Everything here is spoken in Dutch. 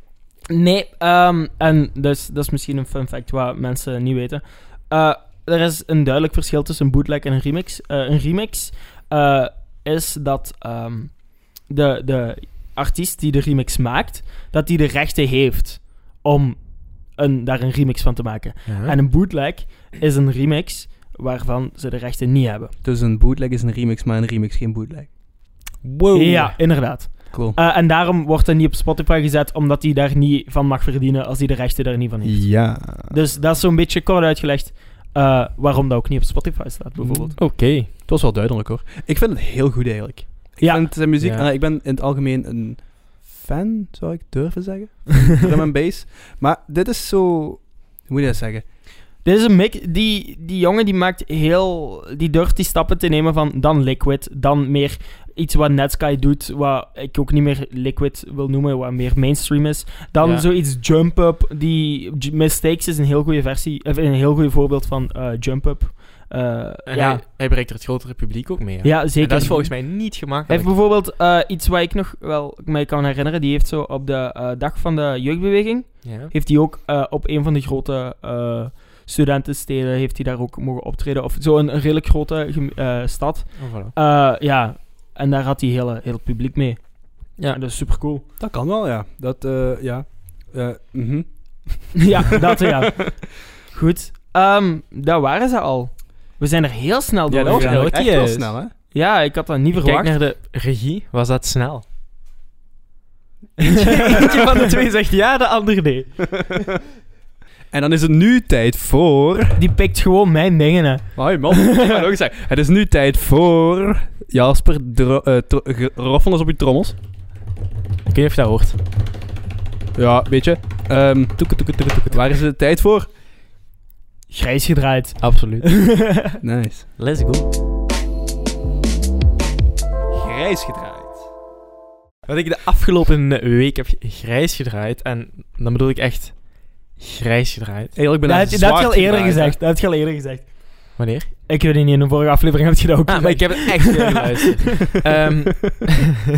Nee, ehm, en dus, dat is misschien een fun fact wat mensen niet weten. Eh, er is een duidelijk verschil tussen een bootleg en een remix. Eh, een remix eh, is dat ehm, de, de artiest die de remix maakt, dat die de rechten heeft om een, daar een remix van te maken. Ja. En een bootleg is een remix waarvan ze de rechten niet hebben. Dus een bootleg is een remix, maar een remix geen bootleg. Oh. Wow. Ja, inderdaad. Cool. Eh, en daarom wordt dat niet op Spotify gezet, omdat hij daar niet van mag verdienen als hij de rechten daar niet van heeft. Ja. Dus dat is zo'n beetje kort uitgelegd eh, waarom dat ook niet op Spotify staat, bijvoorbeeld. Oké. Het was wel duidelijk hoor. Ik vind het heel goed eigenlijk. Ik Ja. vind zijn muziek... Ja. eh, ik ben in het algemeen een fan, zou ik durven zeggen. Drum and bass. Maar dit is zo... Hoe moet je dat zeggen? Dit is een mix. Die, die jongen die maakt heel... Die durft die stappen te nemen van dan Liquid, dan meer iets wat Netsky doet, wat ik ook niet meer Liquid wil noemen, wat meer mainstream is. Dan Ja. zoiets Jump Up. Die J- Mistakes is een heel goede versie, of een heel goed voorbeeld van eh, Jump Up. Eh, En ja. hij, hij bereikt er het grotere publiek ook mee. hè? ja, En zeker. dat is volgens mij niet Hij gemakkelijk. heeft bijvoorbeeld eh, iets wat ik nog wel mij kan herinneren. Die heeft zo op de eh, dag van de jeugdbeweging Ja. heeft hij ook eh, op een van de grote eh, studentensteden heeft hij daar ook mogen optreden. Of zo'n een redelijk grote gem- eh, stad. Oh, voilà. Eh, ja, en daar had hij heel, heel het publiek mee. Ja. En dat is super cool. Dat kan wel, ja. Dat, eh, ja. Eh, mhm. ja, dat ja. Goed, Ehm daar waren ze al. We zijn er heel snel Ja, door. dat was Ja, gegaan. eigenlijk dat echt wel is. snel, hè? ja, ik had dat niet Kijk verwacht. naar de regie, was dat snel? Eentje van de twee zegt ja, de ander nee. En dan is het nu tijd voor... Die pikt gewoon mijn dingen. Hè. Hoi man, ik ga het ook zeggen. Het is nu tijd voor... Jasper, dro- eh, tro- ge- roffel eens op je trommels. Ik weet niet of je dat hoort. Ja, weet je. Ehm, Toeke, toeke, toeke, toeke, toeke. waar is het tijd voor? Grijs gedraaid. Absoluut. Nice. Let's go. Grijs gedraaid. Wat ik de afgelopen week heb grijs gedraaid, en dan bedoel ik echt grijs gedraaid. Eerlijk ben Dat, ik heb je- dat heb je al eerder gezegd. Dat heb je al eerder gezegd. Wanneer? Ik weet het niet, in de vorige aflevering heb je dat ook Ah, maar ik gezegd. heb het echt veel geluisterd. Ehm,